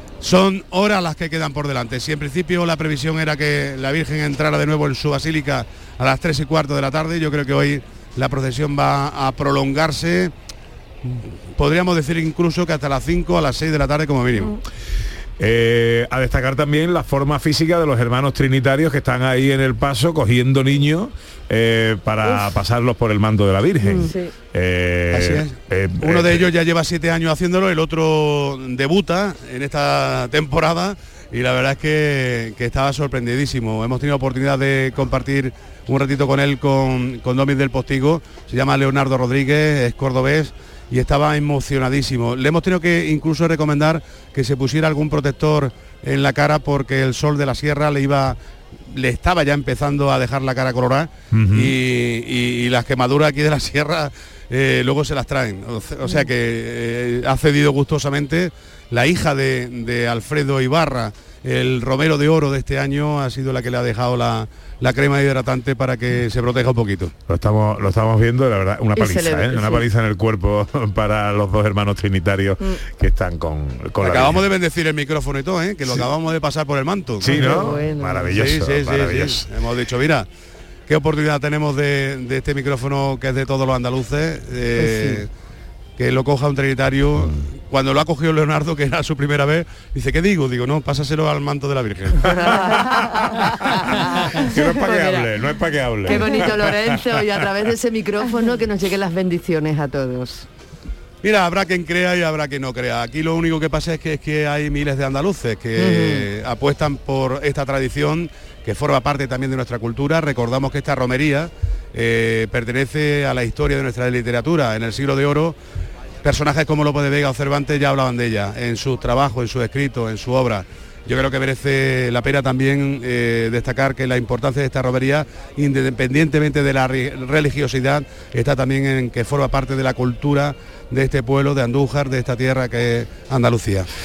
son horas las que quedan por delante. Si en principio la previsión era que la Virgen entrara de nuevo en su basílica a las 3 y cuarto de la tarde, yo creo que hoy la procesión va a prolongarse, podríamos decir incluso que hasta las 5 a las 6 de la tarde como mínimo. Eh, a destacar también la forma física de los hermanos trinitarios que están ahí en el paso cogiendo niños eh, para pasarlos por el mando de la Virgen. Eh, Así es. eh, Uno eh, de ellos ya lleva siete años haciéndolo, el otro debuta en esta temporada y la verdad es que, que estaba sorprendidísimo. Hemos tenido oportunidad de compartir un ratito con él con, con Domis del Postigo, se llama Leonardo Rodríguez, es cordobés y estaba emocionadísimo. Le hemos tenido que incluso recomendar que se pusiera algún protector en la cara porque el sol de la sierra le iba le estaba ya empezando a dejar la cara colorada y, y- y las quemaduras aquí de la sierra eh, luego se las traen. O, sea que eh, ha cedido gustosamente. La hija de, de Alfredo Ibarra, el Romero de Oro de este año, ha sido la que le ha dejado la, la crema hidratante para que se proteja un poquito. Lo estamos, lo estamos viendo, la verdad, una paliza, le ¿eh? una paliza en el cuerpo para los dos hermanos trinitarios que están con, con la Acabamos de bendecir el micrófono y todo, ¿eh? que lo acabamos de pasar por el manto. Sí, ¿no? Bueno. Maravilloso, Sí, sí, sí, maravilloso. sí. Hemos dicho, mira, qué oportunidad tenemos de, de este micrófono que es de todos los andaluces. eh, Que lo coja un trinitario. Cuando lo ha cogido Leonardo, que era su primera vez, dice, ¿qué digo? Digo, no, pásaselo al manto de la Virgen. Que no es para que Pues hable, no es para que hable. Qué bonito Lorenzo y a través de ese micrófono que nos lleguen las bendiciones a todos. Mira, habrá quien crea y habrá quien no crea. Aquí lo único que pasa es que, es que hay miles de andaluces que apuestan por esta tradición que forma parte también de nuestra cultura. Recordamos que esta romería eh, pertenece a la historia de nuestra literatura. En el siglo de oro, personajes como Lope de Vega o Cervantes ya hablaban de ella en sus trabajos, en sus escritos, en su obra. Yo creo que merece la pena también eh, destacar que la importancia de esta romería, independientemente de la re- religiosidad, está también en que forma parte de la cultura de este pueblo, de Andújar, de esta tierra que es Andalucía.